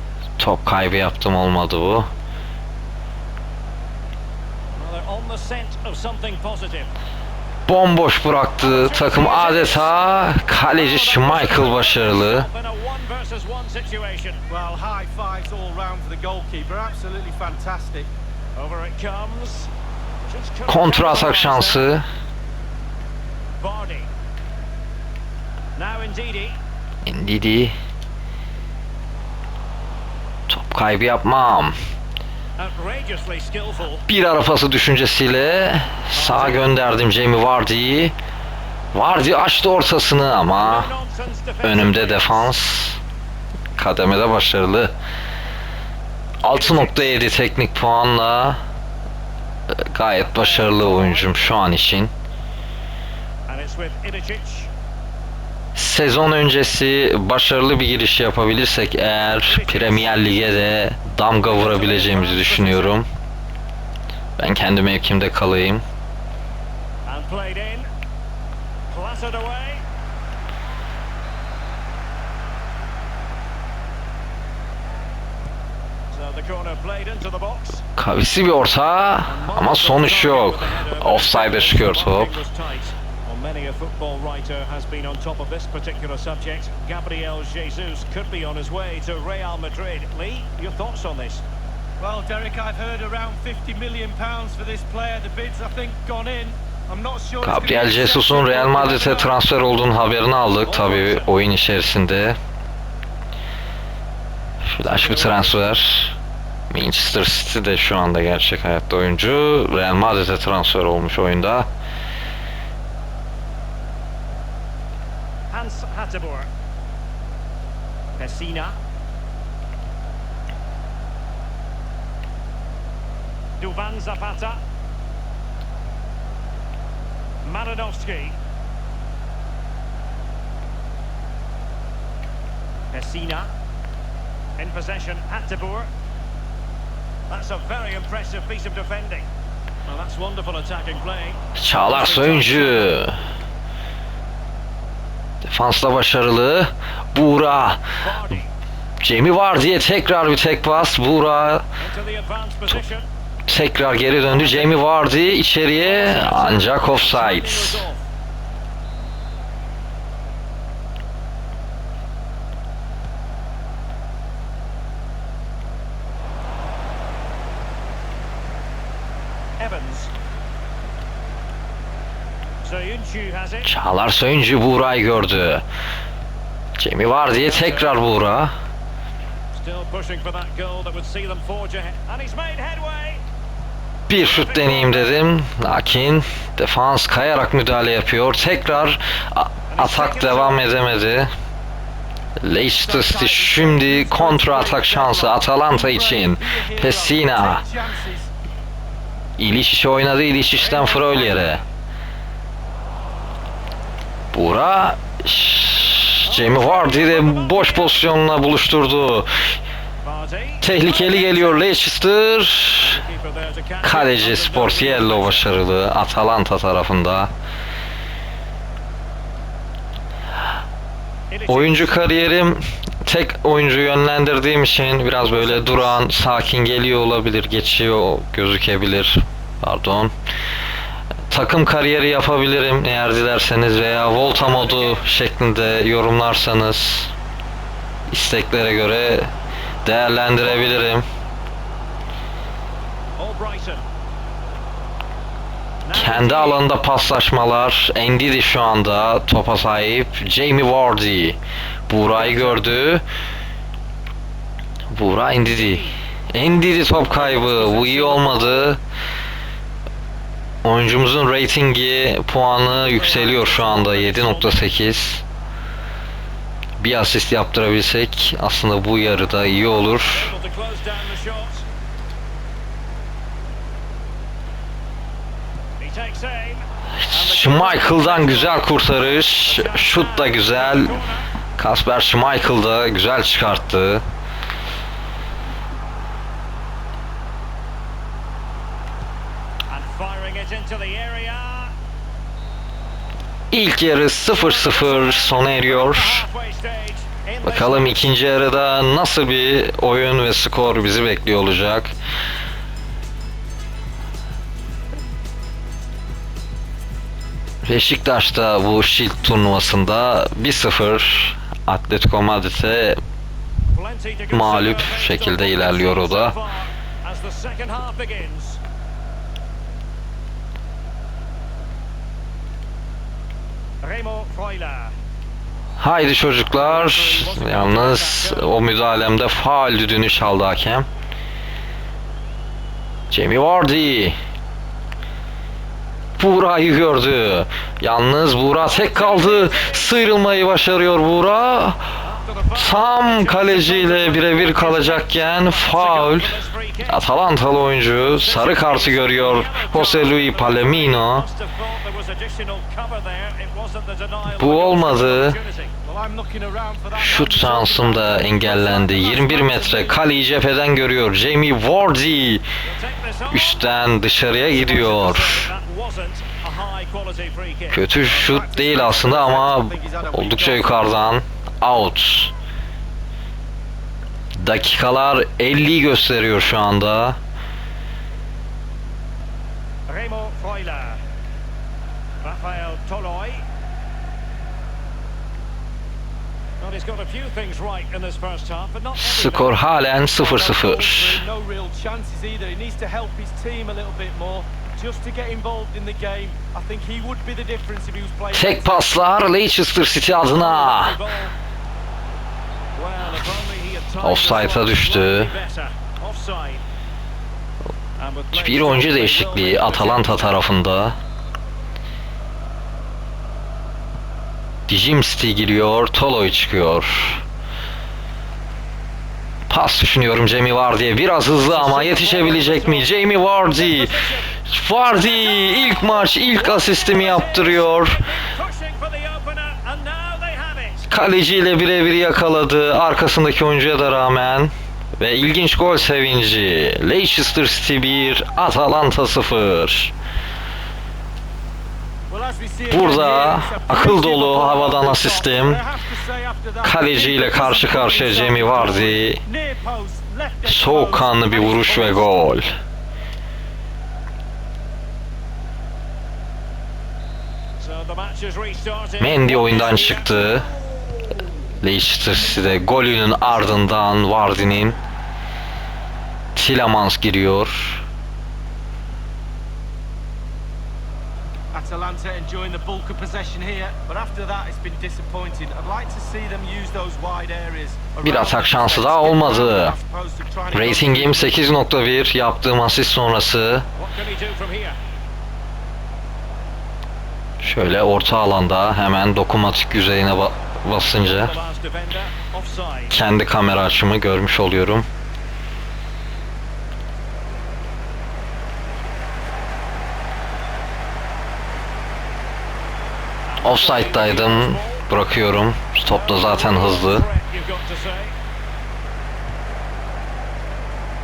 Top kaybı yaptım olmadı bu. Well, they're on the scent of something positive. Bomboş bıraktı takım adeta kaleci Schmeichel başarılı. Well, high fives all round for the goalkeeper. Absolutely fantastic. Over it comes. Just couldn't Kontra atak şansı. Ndidi. Top kaybı yapmam. Bir ara pası düşüncesiyle sağa gönderdim Jamie Vardy'yi. Vardy açtı ortasını ama önümde defans. Kademede başarılı. 6.7 teknik puanla e, gayet başarılı oyuncum şu an için. Sezon öncesi başarılı bir giriş yapabilirsek eğer Premier Lig'e de damga vurabileceğimizi düşünüyorum. Ben kendi mevkimde kalayım. Kavisi bir orta ama sonuç yok. Offside'e çıkıyor top. Many a football writer has been on top of this particular subject. Gabriel Jesus could be on his way to Real Madrid. Lee, your thoughts on this? Well, Derek, I've heard around 50 million pounds for this player. The bids, I think, gone in. I'm not sure. it's gonna Gabriel Jesus'un Real. Madrid'e transfer olduğunu haberini aldık tabii oyun içerisinde. Flash bir transfer. Manchester City de şu anda gerçek hayatta oyuncu. Real Madrid'e transfer olmuş oyunda. Hateboer. Pessina. Duvan Zapata. Maranovski. Pessina. In possession, Hateboer. That's a very impressive piece of defending. Well, that's wonderful attacking play. Çağlar. Defansta başarılı. Buğra. Vardy Jamie var diye tekrar bir tek pas. Buğra tekrar geri döndü. Jamie vardı içeriye ancak offside. Evans. Çağlar Soyuncu Buğra'yı gördü. Jamie var diye tekrar Buğra. Bir şut deneyeyim dedim. Lakin defans kayarak müdahale yapıyor. Tekrar atak devam edemedi. Leicester City şimdi kontra atak şansı Atalanta için. Pessina. Take chances. İliş oynadı. İliç'ten Frölier'e. Buğra Jamie Vardy boş pozisyonla buluşturdu. Tehlikeli geliyor Leicester. Kaleci Sportiello başarılı Atalanta tarafında. Oyuncu kariyerim tek oyuncu yönlendirdiğim için biraz böyle duran, sakin geliyor olabilir, geçiyor gözükebilir. Pardon. Takım kariyeri yapabilirim eğer dilerseniz veya volta modu şeklinde yorumlarsanız isteklere göre değerlendirebilirim. Kendi alanında paslaşmalar. Ndidi şu anda topa sahip. Jamie Vardy. Buğra'yı gördü. Buğra Ndidi. Ndidi top kaybı. Bu iyi olmadı. Oyuncumuzun ratingi puanı yükseliyor şu anda 7.8. Bir asist yaptırabilsek aslında bu yarıda iyi olur. Schmeichel'dan güzel kurtarış. Şut da güzel. Kasper Schmeichel güzel çıkarttı. İlk yarı 0-0 sona eriyor. Bakalım ikinci yarıda nasıl bir oyun ve skor bizi bekliyor olacak. Beşiktaş'ta bu Shield turnuvasında 1-0 Atletico Madrid'e mağlup şekilde ilerliyor o da. Haydi çocuklar. Yalnız o müdahalemde faal düdüğünü çaldı hakem. Jamie Vardy. Buğra'yı gördü. Yalnız Buğra tek kaldı. Sıyrılmayı başarıyor Buğra. Tam kaleciyle birebir kalacakken faul. Atalantalı oyuncu sarı kartı görüyor. Jose Luis Palomino. Bu olmadı. Şut şansım da engellendi. 21 metre kaleyi cepheden görüyor. Jamie Vardy üstten dışarıya gidiyor. Kötü şut değil aslında ama oldukça yukarıdan out. Dakikalar 50'yi gösteriyor şu anda. Remo Freuler. Rafael Toloi. Skor halen Well, those 0-0. goals were No real chances either. He needs to help his team a little bit more just to get involved in the game. I think he would be the difference if he was playing. Tek paslar Leicester City adına. Well, if only Offside'a düştü. Bir oyuncu değişikliği Atalanta tarafında. Dijimsti giriyor, Toloy çıkıyor. Pas düşünüyorum Jamie Vardy'ye. Biraz hızlı ama yetişebilecek mi? Jamie Vardy. Vardy ilk maç ilk asistimi yaptırıyor. Kaleciyle birebir yakaladı arkasındaki oyuncuya da rağmen. Ve ilginç gol sevinci. Leicester City 1, Atalanta 0. Well, as we see again Burada akıl dolu havadan asistim. Kaleciyle karşı karşıya Jamie Vardy. Soğukkanlı bir vuruş ve gol. Mendy oyundan çıktı. Leicester City'de golünün ardından Vardy'nin Tillemans giriyor. Atalanta enjoying the bulk of possession here, but after that it's been disappointing. I'd like to see them use those wide areas. Bir atak şansı daha olmadı. round as opposed to trying to go Rating Game 8.1 yaptığım asist sonrası şöyle orta alanda hemen dokunmatik yüzeyine ba- basınca kendi kamera açımı görmüş oluyorum. Offside'daydım. Bırakıyorum. Top da zaten hızlı.